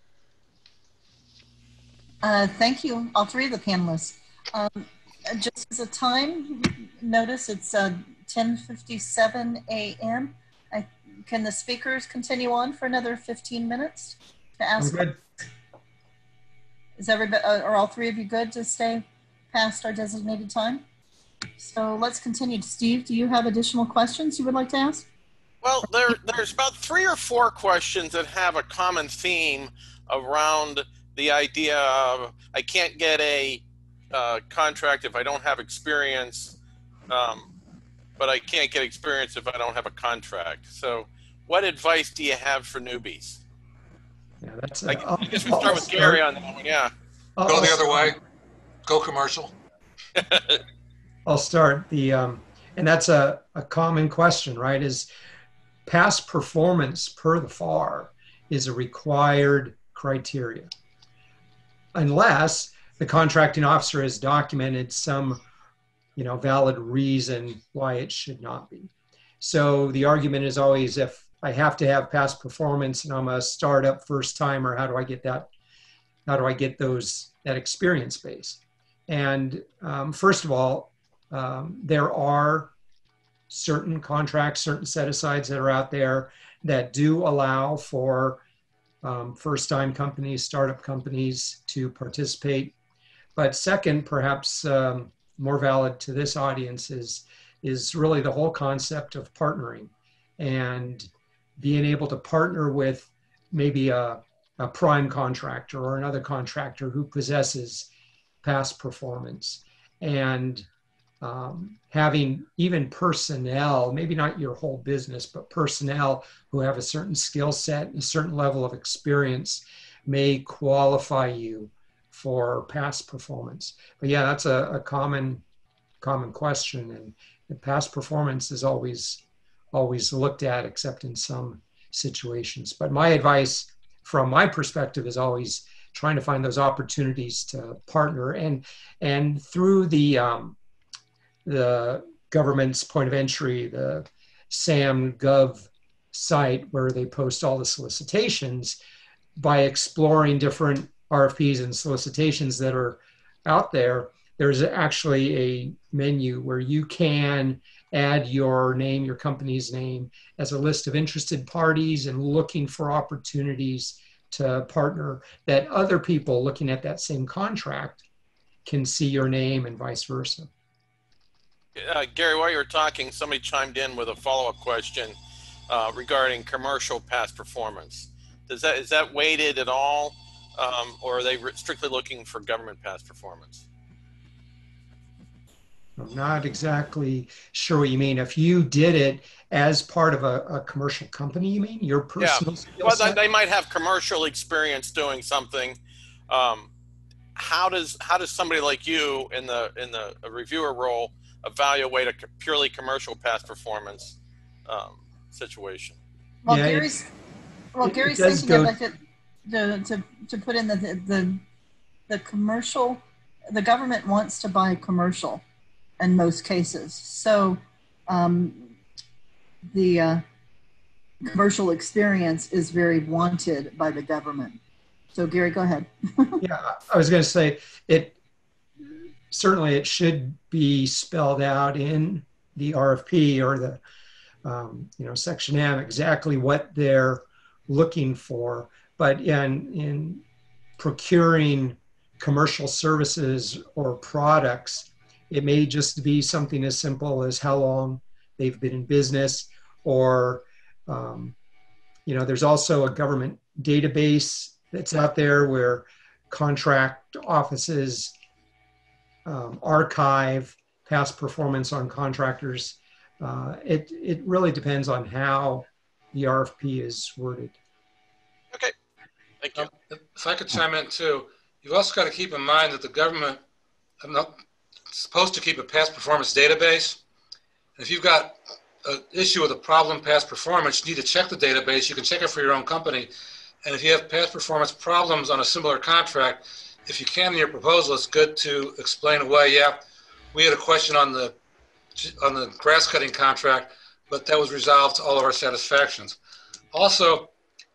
Uh, thank you, all three of the panelists. Um, just as a time notice, it's uh, 10.57 a.m. I, can the speakers continue on for another 15 minutes to ask? I'm good. Is everybody, uh, are all three of you good to stay past our designated time? So let's continue. Steve, do you have additional questions you would like to ask? Well, there, there's about three or four questions that have a common theme around the idea of I can't get a uh, contract if I don't have experience, um, but I can't get experience if I don't have a contract. So, what advice do you have for newbies? Yeah, that's. I, I guess we start with Gary on that one. Yeah. I'll- Go the other way. Go commercial. I'll start the, um, and that's a, a common question, right? Is past performance per the FAR is a required criteria. Unless the contracting officer has documented some, you know, valid reason why it should not be. So the argument is always if I have to have past performance and I'm a startup first timer, how do I get that? How do I get those that experience base? And um, first of all, um, there are certain contracts, certain set asides that are out there that do allow for um, first time companies, startup companies to participate. But second, perhaps um, more valid to this audience is, is really the whole concept of partnering and being able to partner with maybe a, a prime contractor or another contractor who possesses past performance. And um, having even personnel, maybe not your whole business, but personnel who have a certain skill set and a certain level of experience may qualify you for past performance. But yeah, that's a, a common common question, and, and past performance is always always looked at, except in some situations. But my advice, from my perspective, is always trying to find those opportunities to partner and and through the um, the government's point of entry, the SAM Gov site where they post all the solicitations, by exploring different RFPs and solicitations that are out there, there's actually a menu where you can add your name, your company's name, as a list of interested parties and looking for opportunities to partner that other people looking at that same contract can see your name and vice versa. Uh, Gary, while you were talking, somebody chimed in with a follow-up question uh, regarding commercial past performance. Does that is that weighted at all, um, or are they strictly looking for government past performance? I'm not exactly sure what you mean. If you did it as part of a, a commercial company, you mean your personal? Yeah. Well, they, they might have commercial experience doing something. Um, how does how does somebody like you in the in the reviewer role evaluate a purely commercial past performance um, situation? Well, yeah, Gary's well, it, Gary's it thinking like to, to to put in the, the the commercial. The government wants to buy commercial in most cases. So um, the uh, commercial experience is very wanted by the government. So Gary, go ahead. yeah, I was going to say it. Certainly, it should be spelled out in the RFP or the um, you know section M exactly what they're looking for. But in in procuring commercial services or products, it may just be something as simple as how long they've been in business, or um, you know, there's also a government database that's out there where contract offices um, archive past performance on contractors. Uh, it it really depends on how the RFP is worded. Thank you. Um, if I could chime in too, you've also got to keep in mind that the government, I'm not supposed to keep a past performance database. If you've got an issue with a problem past performance, you need to check the database. You can check it for your own company. And if you have past performance problems on a similar contract, if you can in your proposal, it's good to explain away, yeah, we had a question on the on the grass cutting contract, but that was resolved to all of our satisfactions. Also,